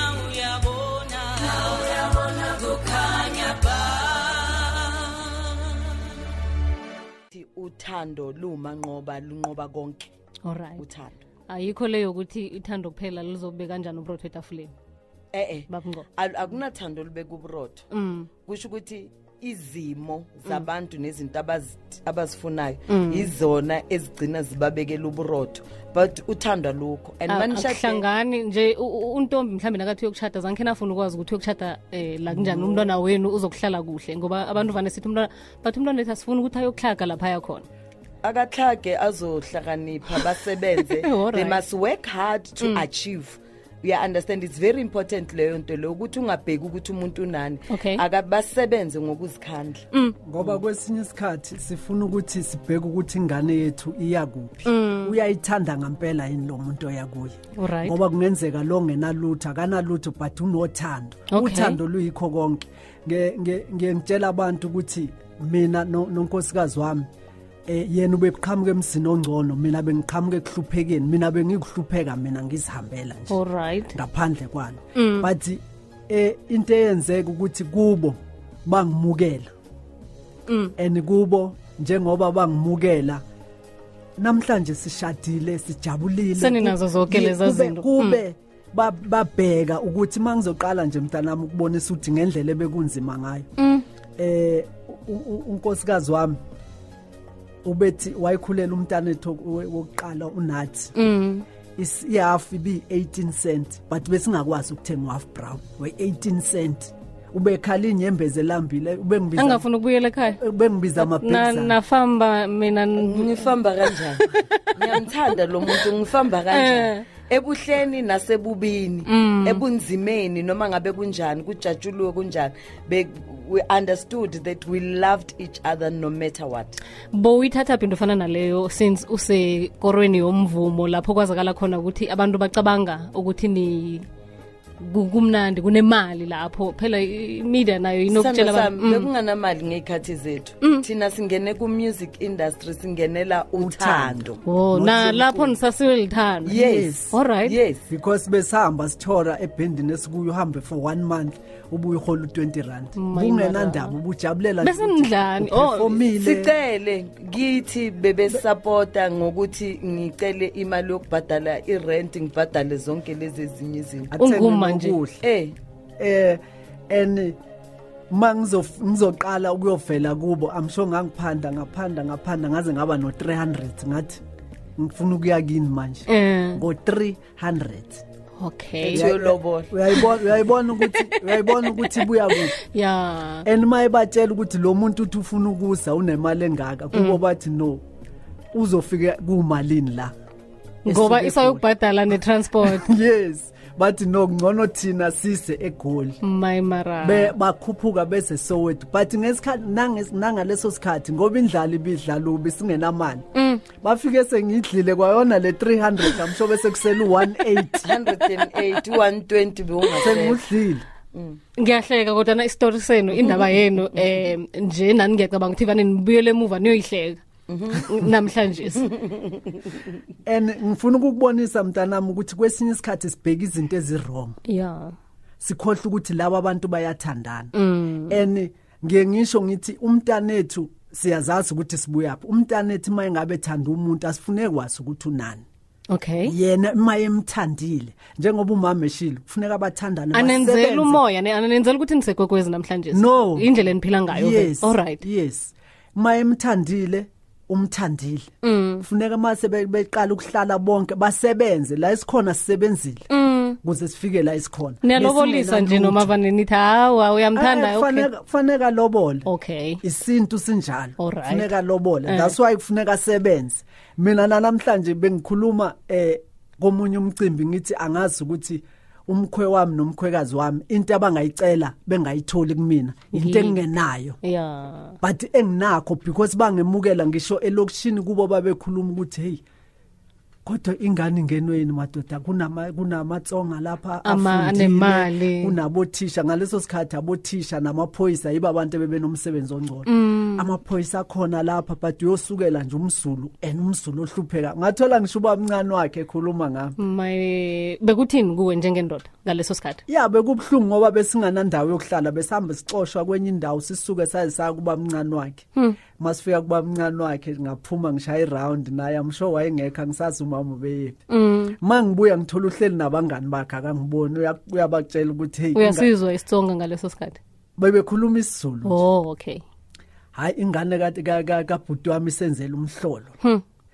uthi uthando lumanqoba lunqoba konke olright uthando ayikho leyo ukuthi ithando kuphela lizobe kanjani uburotho etafuleni eh eh babungoba al- akunathando libeka uburotho mm. kusho ukuthi izimo zabantu nezinto abazi- abazifunayo Mm. izona ezigcina zibabekela uburotho but uthando alukho and A- manishade Ah, akuhlangani nje u- u- untombi mhlawumbe nakathi uyokushada zange nafuna ukwazi ukuthi uyokushada um la kunjani umntwana wenu uzokuhlala kuhle ngoba abantu vane sithi umntwana but umntwana wethu asifuni ukuthi ayokuhlaga lapha yakhona akahlage azohlakanipha basebenze All they right. Mm. must work hard to achieve uya understand it's very important leyo nto leyo ukuthi ungabheki ukuthi umuntu unani Okay. akabasebenze ngokuzikhandla ngoba kwesinye isikhathi sifuna ukuthi sibheke ukuthi ingane yethu iya kuphi uyayithanda ngampela yini lo muntu oyakuye Mm. Alright. ngoba kungenzeka lo ngenalutho akanalutho but unothando Okay. uthando luyikho konke Nge- nge- ngiye ngitshela abantu ukuthi mina no- nonkosikazi wami Eh yena ubeqhamuka emzini ongcono mina bengiqhamuka ekuhluphekeni mina bengikuhlupheka mina ngizihambela nje olright ngaphandle kwalo Mm. but eh into eyenzeka ukuthi kubo bangimukela Mm. and kubo njengoba bangimukela namhlanje sishadile sijabulile Seninazo Ku- zonke ye- leza kube- zinto. Mm. kube ba- babheka ukuthi mangizoqala nje mntanami ukubonisa ukuthi ngendlela ebekunzima ngayo Mm. eh u- u- unkosikazi wami ubethi wayikhulela umntanethu wo- wokuqala unathi Mm. is- ihafu ibiyi-18 cent but besingakwazi ukuthenga uhalf brown we-18 cent ubekhala inyembezi elambile ubengibiza- angafuni ukubuyela ekhaya Eh, ubengibiza Na- amabhekzana nafamba mina n- ngifamba kanjani ngiyamthanda lo muntu ngifamba kanjani Eh. Mm. ebuhleni nasebubini ebunzimeni noma ngabe kunjani kujatshulwe kunjani be- we understood that we loved each other no matter what bo uyithatha phi into ofana naleyo since usekorweni yomvumo lapho kwazakala khona ukuthi abantu bacabanga ukuthi ni ku- kumnandi kunemali lapho phela i- i-media nayo inokutshela Sithandwa abantu sami, Mm. bekunganamali ngey'khathi zethu thina singene ku-music industry singenela uthando Oh, na Not lapho nisasiwe lithando yes Alright. yes because besihamba sithora ebhendini esikuyo uhambe for one month ubuye uhola u-20 rand My bungenandaba ubujabulela nje Bese ukuthi nidlani? Oh, uphefomile. sicele ngithi bebesapota ngokuthi ngicele imali yokubhadala irent ngibhadale zonke lezi ezinye izinto athenge Unguma nje. nokudla. eh eh and ma ngizof- ngizoqala ukuyovela kubo amsho ngangiphanda ngaphanda ngaphanda ngaze ngaba no-300 ngathi ngifuna ukuya kini manje Eh, ngo-300 okay Yeah. Uyolobola. Uyayibona- uyayibona ukuthi uyayibona ukuthi ibuya kuphi ya and uma ebatshela ukuthi lo muntu uthi ufuna ukuza unemali Mm. engaka kubo bathi no uzofika kumalini la ngoba Esuke isayokubhadala ne-transport eGoli. yes bathi no ngcono thina sise egoli my mara be bakhuphuka bese Soweto but ngesikhathi nanges- nangaleso sikhathi ngoba indlala ibidlala ubi singenamali bafike sengidlile kwayona le 300 amsho bese kusela u180 108 120 bewungasekho sengudlile ngiyahleka kodwana isitori senu indaba Mhm. yenu um nje nani ngiyacabanga ukuthi vane nibuyele emuva niyoyihleka Mhm. namhlanje and ngifuna ukukubonisa mntanami ukuthi kwesinye isikhathi sibheka izinto ezirong ya sikhohle ukuthi laba abantu bayathandana and ngiye ngisho ngithi umntanethu siyazazi ukuthi sibuyaphi umntanethu uma engabe ethanda umuntu asifuneki kwazi ukuthi unani okay yena uma emthandile njengoba umama eshilo kufuneka bathandane anenzela basebenze. umoya ne- anenzela ukuthi nisekokwezi namhlanje no indlela eniphila ngayo yes all right yes uma emthandile umthandile Mm. kufuneka uma sebe- beqala ukuhlala bonke basebenze la esikhona sisebenzile kuze sifike la esikhona Mm. niyalobolisa nje Lesingenalutho. noma vane nithi hawa uyamthanda Eh, okay kufaneka- kufaneka lobole okay isintu sinjalo Alright. kufuneka lobole Eh. that's why kufuneka asebenze mina nanamhlanje bengikhuluma eh komunye umcimbi ngithi angazi ukuthi umkhwe wami nomkhwekazi wami into abangayicela bengayitholi kumina into Yini? engenayo ya but enginakho because bangemukela ngisho elokishini kubo babekhuluma ukuthi hey kodwa ingane ngenweni madoda kunama kunamatsonga lapha Ama- afundile, anemali. kunabothisha ngaleso sikhathi abothisha namaphoyisa yiba abantu bebenomsebenzi ongcono Mm. amaphoyisa akhona lapha but uyosukela nje umzulu and umzulu ohlupheka ngathola ngisho ubamncane wakhe ekhuluma ngami maye bekuthini kuwe njengendoda ngaleso sikhathi ya bekubuhlungu ngoba besinganandawo yokuhlala besihamba sicoshwa kwenye indawo sisuke saze saya kuba mncane wakhe masifika kuba mncane wakhe ngaphuma ngishaya irawundi naye amsho wayengekho angisazi umama ubeyephi ma ngibuya ngithola uhleli nabangani bakhe akangiboni uya- uyabatshela ukuthi hey inga- uyasizwa isitsonga ngaleso sikhathi bebekhuluma isizulu oh okay hayi ingane kati- ka- ka- kabhuti wami isenzela umhlolo